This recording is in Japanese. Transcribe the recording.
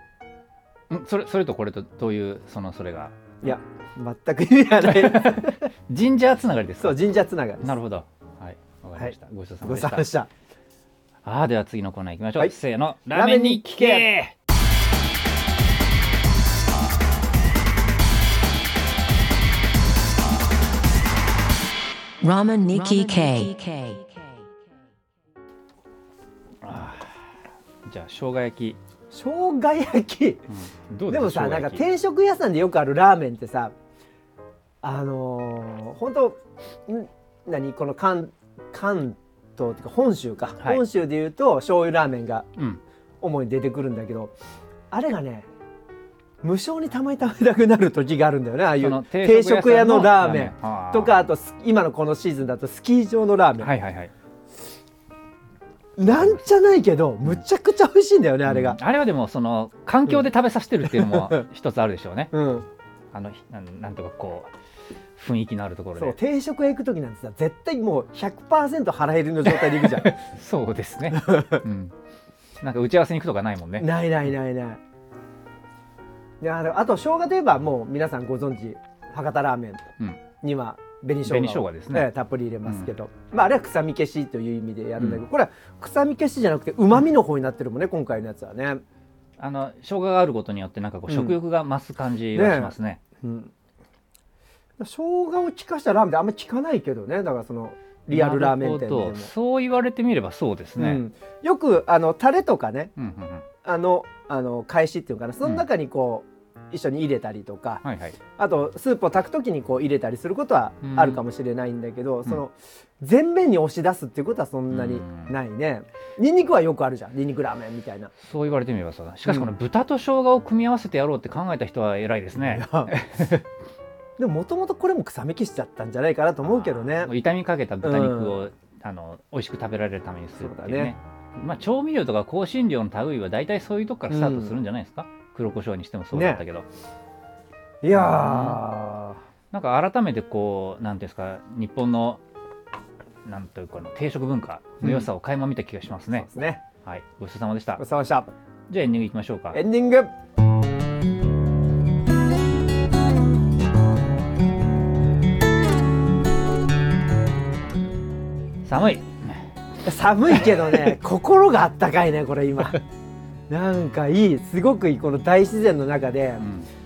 うんそれそれとこれとどういうそのそれがいや全く意味がない ジンジャーつながりですかそうジンジャーつながりですなるほどはいわかりました、ごちそうさまごでざしいたましたああでは次のコーナー行きましょう、はいせーのララメメンにに聞聞けけラーメンに K じゃあ生姜焼き、生姜焼きうんどうでもさ生姜なん焼かき定食屋さんでよくあるラーメンってさあのー、本当ん何この関関東っていうか本州か、はい本州でいうと醤油ラーメンがうん主に出てくるんだけどあれがね無償にたまに食べたくなる時があるんだよねああいそのう定食屋のラーメンあとかあとス今のこのシーズンだとスキー場のラーメン、はいはいはいなんじゃないけどむちゃくちゃ美味しいんだよねあれがうん、あれはでもその環境で食べさせてるっていうのもうん一つあるでしょうねうんあのひなんなんとかこう雰囲気のあるところそうで定食へ行く時なんてさ絶対もう100%腹減りの状態で行く じゃんそうですね、うん、なんか打ち合わせに行くとかないもんねないないないないいやあと生姜といえばもう皆さんご存知博多ラーメンうんには紅生姜を紅生姜ですねええたっぷり入れますけど、まあ、あれは臭み消しという意味でやるんだけど、これは臭み消しじゃなくてうまみの方になってるもんね今回のやつはね、あの生姜があることによってなんかこううん食欲が増す感じがしますね,、うん、生姜を効かしたラーメンってあんまり効かないけどねだからそのリアルラーメン店でなるもほど、そう言われてみればそうですうね、ん、よくあのタレとかねうんうんうん、あのあの返しっていうのかなその中にこう、一緒に入れたりとか、はいはいあとスープを炊く時にこう入れたりすることはあるかもしれないんだけど、その全面に押し出すっていうことはそんなにないね、ニンニクはよくあるじゃんニンニクラーメンみたいなそう言われてみればそうだしかしこの豚と生姜を組み合わせてやろうって考えた人は偉いですね、でももともとこれも臭み消しちゃったんじゃないかなと思うけどねあー痛みかけた豚肉を、あの美味しく食べられるためにするっていうねそうだねまあ調味料とか香辛料の類は大体そういうとこからスタートするんじゃないですか、黒胡椒にしてもそうだったけど、いやーなんか改めてこうなんていうんですか日本のなんというかの定食文化の良さを垣間見た気がしますそうねで、すねはいごちそうさまでしたごちそうさまでじゃあエンディングいきましょうかしたエンディング寒い寒いけど ね心があったかいねこれ今なんかいいすごくいいこの大自然の中でうん